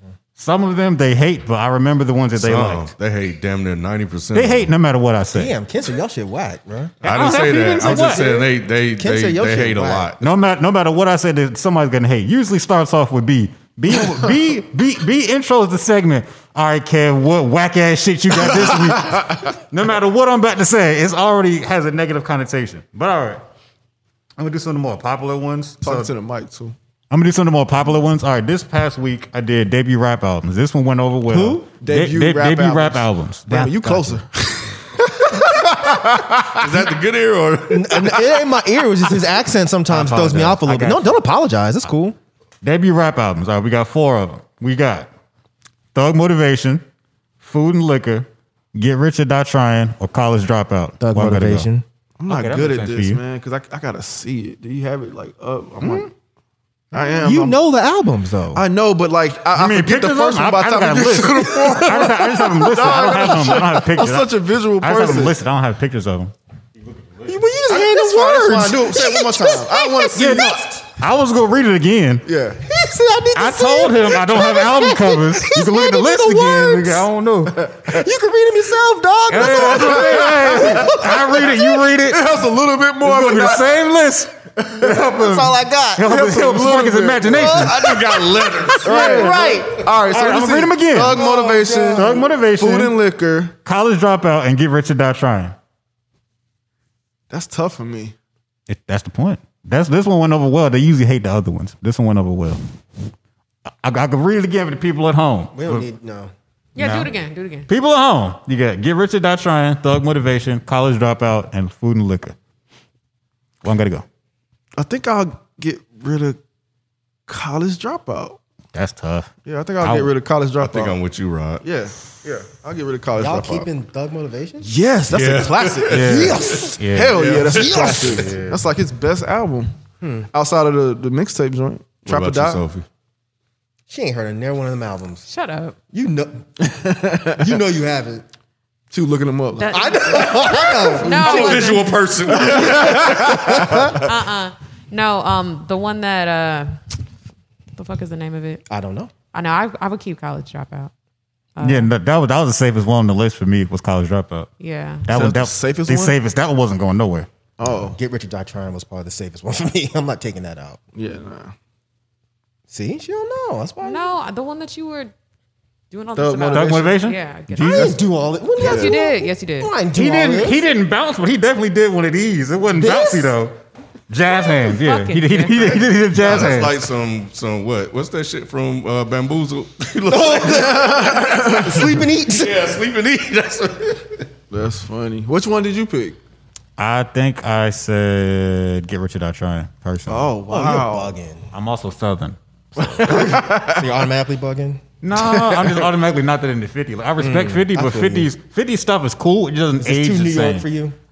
Some of them they hate, but I remember the ones that they Mm-hmm. some. liked. oh, They hate damn near ninety percent. They hate no matter what I say. Damn, Kenzo, y'all shit whack, bro. I didn't Oh, say you that. didn't say I'm just that. saying they they Ken they, said your they shit hate a whack. lot. No matter no matter what I say, that somebody's gonna hate. Usually starts off with B. B B B B intros the segment. All right, Kev, what whack ass shit you got this week? no matter what I'm about to say, it's already has a negative connotation. But all right, I'm gonna do some of the more popular ones. Talk So- to the mic too. I'm gonna do some of the more popular ones. All right, this past week I did debut rap albums. This one went over well. Who? De- Debut de- rap debut albums. rap albums. Damn, you closer. Is that the good ear or? And it ain't my ear, it was just his accent sometimes I throws me off a little apologize. bit. I No, got don't apologize. It's cool. Debut rap albums. All right, we got four of them. We got Thug Motivation, Food and Liquor, Get Rich or Die Trying, or College Dropout. Thug Where I'm gonna go? motivation. I'm not Okay, that good makes at sense for this, you. man, because I, I gotta see it. Do you have it like up? I'm like, I am. you I'm- know the albums though. I know, but like I, I mean forget the pictures first of them? one by I- the I don't have time you get to lists. the fourth. I just, I just have them listed. I don't have them. I don't have I'm pictures. such a visual I just have person. them listed. I don't have pictures of them. You- well, you just hand That's his why, that's why I words. do it. Say it one more time. I want to see it. I was gonna read it again. Yeah. He said, I, need to I see told it." him I don't have album covers. You can look at Handed you the list the again. words. Nigga, I don't know. Hey, You can read them yourself, dog. That's that's what I'm saying. Hey, I read it. You read it. It has a little bit more, It's gonna but be the not- same list. Help him. all I got. Help him. Help him spark his imagination. I just got letters. right, right. All right, so All right, we I'ma see read 'em again. Thug motivation, Thug motivation. food and liquor. College dropout and get rich or die trying. That's tough for me. It, that's the point. That's this one went over well. They usually hate the other ones. This one went over well. I, I, I can read it again for the people at home. We don't need no. Yeah, do it again. Do it again. People at home, you got get rich or die trying, thug motivation, college dropout, and food and liquor. Well, I'm gonna go. I think I'll get rid of college dropout. That's tough. Yeah, I think I'll get rid of college dropout. I think I'm with you, Rod. yeah, yeah, I'll get rid of college Y'all dropout. keeping thug motivation? yes, that's a classic. Yes. Yeah. Hell yeah, that's a Yes. Hmm. classic. That's like his best album outside of the, the mixtape joint. Trap or What about you, Die. Sophie? She ain't heard of near one of them albums. Shut up. You know, you know you haven't. She was looking him up. Like, That- I no, it wasn't. Visual person. no. Um, the one that uh, the fuck is the name of it? don't know. I know. I, I would keep college dropout. yeah, no, that was that was the safest one on the list for me was college dropout. Yeah. That So was that's the that safest the one? safest. That one wasn't going nowhere. oh, Get Rich or Die Trying was probably the safest one for me. I'm not taking that out. yeah, nah. See, she don't know. That's why. No, the one that you were doing all Thug this about. Thug motivation. Yeah. Get I it. didn't do all it. When Yes, I you do all did. that? Yes, you did. No, I didn't do He all didn't. this. He didn't bounce, but he definitely did one of these. It wasn't This? bouncy though. Jazz hands. Yeah, Fucking he did. He did, he did, he did jazz That's hands. like some some what? What's that shit from uh, Bamboozle? You look like- Sleep and eat. yeah, sleep and eat. That's what- that's funny. Which one did you pick? I think I said get rich or die trying. Personally, Oh Oh, wow, you're bugging. I'm also southern. So you're automatically bugging. No, I'm just automatically not that into 50. Like, I respect 50, but Mm, feel you. 50s 50 stuff is cool. It doesn't Is this age too the New same. York for you?